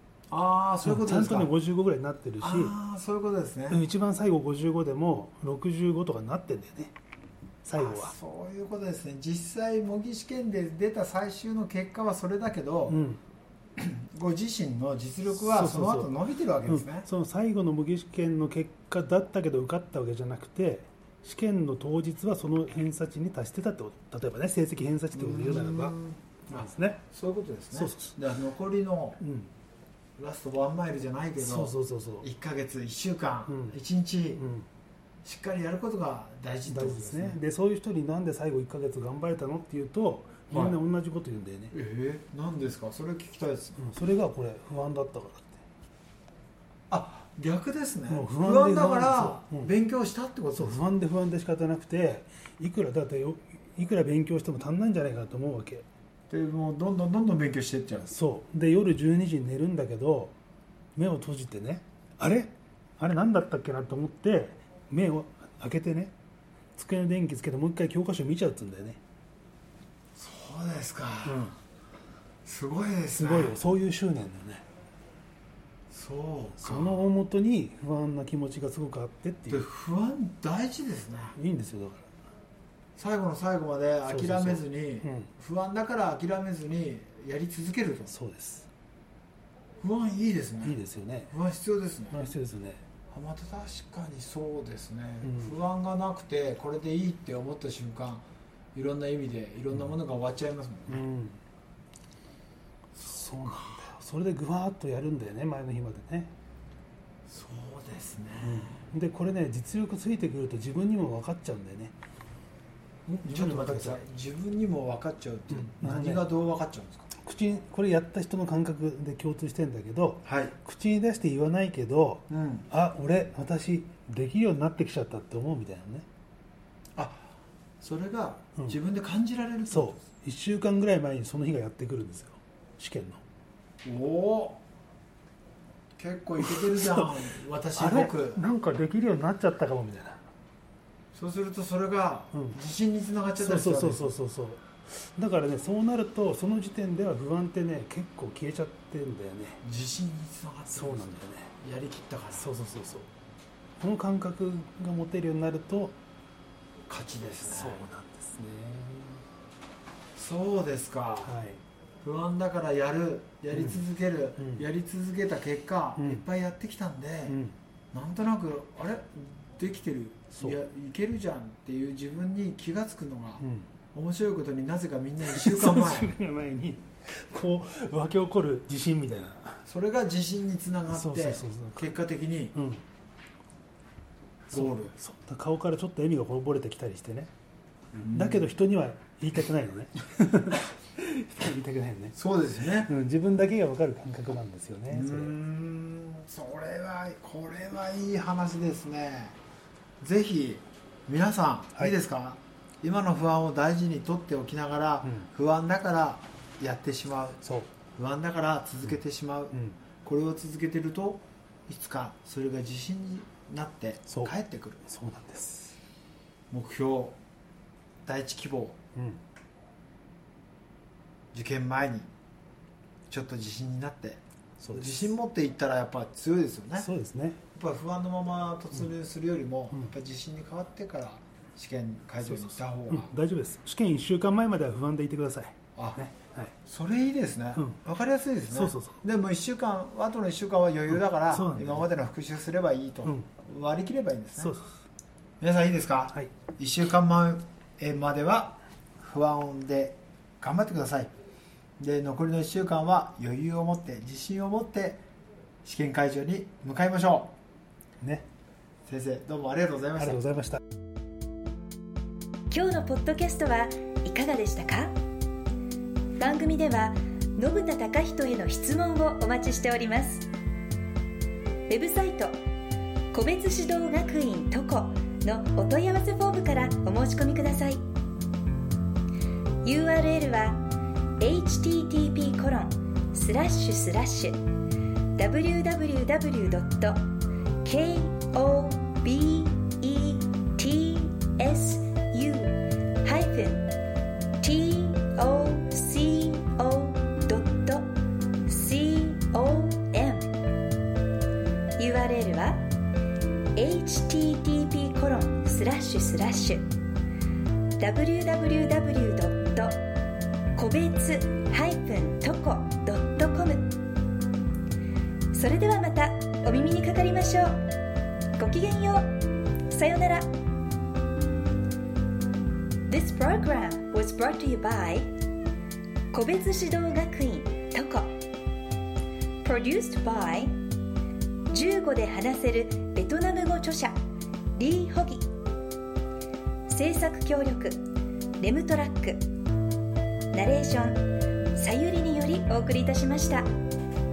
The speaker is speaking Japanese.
ああそういうことですちか、ゃんとね55ぐらいになってるしああそういうことですね、うん一番最後55でも65とかになってんだよね最後あはそういうことですね実際模擬試験で出た最終の結果はそれだけど、うんご自身の実力はそそうそうのそう後伸びてるわけですね、うんその最後の模擬試験の結果だったけど受かったわけじゃなくて試験の当日はその偏差値に達してたってこと例えばね成績偏差値ってことで言うならばうんなんですねそういうことですねそうそうそだから残りのうんラストワンマイルじゃないけどそうそうそうそう1か月1週間、うん一1日うんしっかりやることが大事って大こと事でですすねねでそういう人になんで最後1か月頑張れたのっていうとみんな同じこと言うんだよね、ええ何ですかそれ聞きたいですうん、それがこれ不安だったからってあ逆ですねもう不不安安でだかそううらん勉強したってことそうです不安で不安で仕方なくていくらだってよいくら勉強しても足んないんじゃないかなと思うわけでもうどんどんどんどん勉強していっちゃうんですそうで夜12時に寝るんだけど目を閉じてねあれあれ何だったっけなと思って目を開けてね机の電気つけてもう一回教科書見ちゃうっつうんだよね、そうですか、すごいですすねごいよそういう執念だよねそうかその大元に不安な気持ちがすごくあってっていでう不安大事ですねいいんですよだか最後の最後まで諦めずにそうそうそううん不安だから諦めずにやり続けるとらそうです不安いいですいいねですよね不安必要ですねまあ必要ですよねあまた確かにそうですね、うん不安がなくてこれでいいって思った瞬間いろんな意味でいろんなものが終わっちゃいますもんね、うんそうなんだよそれでぐわーっとやるんだよね前の日までねそうですね、でこれね実力ついてくると自分にも分かっちゃうんだよねんちょっと待ってください自分にも分かっちゃうってうん何がどう分かっちゃうんですか、口にこれやった人の感覚で共通してんだけどはい、口に出して言わないけどうん、あ俺私できるようになってきちゃったって思うみたいなねあそれがうん自分で感じられるってこそう1週間ぐらい前にその日がやってくるんですよ試験のとですおおー結構いけてるじゃん私僕なんかできるようになっちゃったかもみたいなそうするとそれがうん自信につながっちゃったそうりすそるうわそけでうすそうそうそうだからねそうなるとその時点では不安ってね結構消えちゃってんだよね自信につながってそうなんだよねやりきったからそうそうそうそうこの感覚が持てるようになると勝ちですねなんですねそうですかはい不安だからやるやり続ける、うんやり続けた結果、うんいっぱいやってきたんで、うんなんとなくあれできてるそういやいけるじゃんっていう自分に気が付くのが、うん面白いことになぜかみんな1週間前前にこう湧き起こる地震みたいなそれが自信につながっそてうそうそう結果的にそう、うん、ゴールそうだ顔からちょっと笑みがこぼれてきたりしてね、だけど人には言いたくないの ね人には言いたくないのね、そうですねうん、自分だけが分かる感覚なんですようねそれーんそれはこれはいい話ですねぜひ皆さん、はいい、いですか今の不安を大事にとっておきながら、うん不安だからやってしまうそう、不安だから続けてしまう、うん、これを続けてるといつかそれが自信になってそう帰ってくるそうなんです、目標第一希望うん、受験前にちょっと自信になってそうです自信持っていったらやっぱ強いですよねやっそうですねぱ不安のまま突入するよりも、うんやっぱ自信に変わってから試験会場に行った方がうん、大丈夫です試験1週間前までは不安でいてくださいあねはい、それいいですね、うん分かりやすいですねそうそうそでも1週間あとの1週間は余裕だから、うんそうなんだよ今までの復習すればいいと、うん割り切ればいいんですねそうそう皆さんいいですか、はい1週間前までは不安で頑張ってくださいで残りの1週間は余裕を持って自信を持って試験会場に向かいましょそうねう先生どうもありがとうございあまりしたがとうございました今日のポッドキャストはいかがでしたか番組では信田貴人への質問をお待ちしておりますウェブサイト「個別指導学院トコ」のお問い合わせフォームからお申し込みください URL は http コロンスラッシュスラッシュ www. kobetsu-toco.jp ドット URL は http コロンスラッシュスラッシュ www. 個別 -toco.com それではまたお耳にかかりましょうごきげんようさようなら This program was brought to you by 個別指導学院 TOCO Produced by 15で話せるベトナム語著者リー・ホギ制作協力レムトラックナレーションさゆりによりお送りいたしました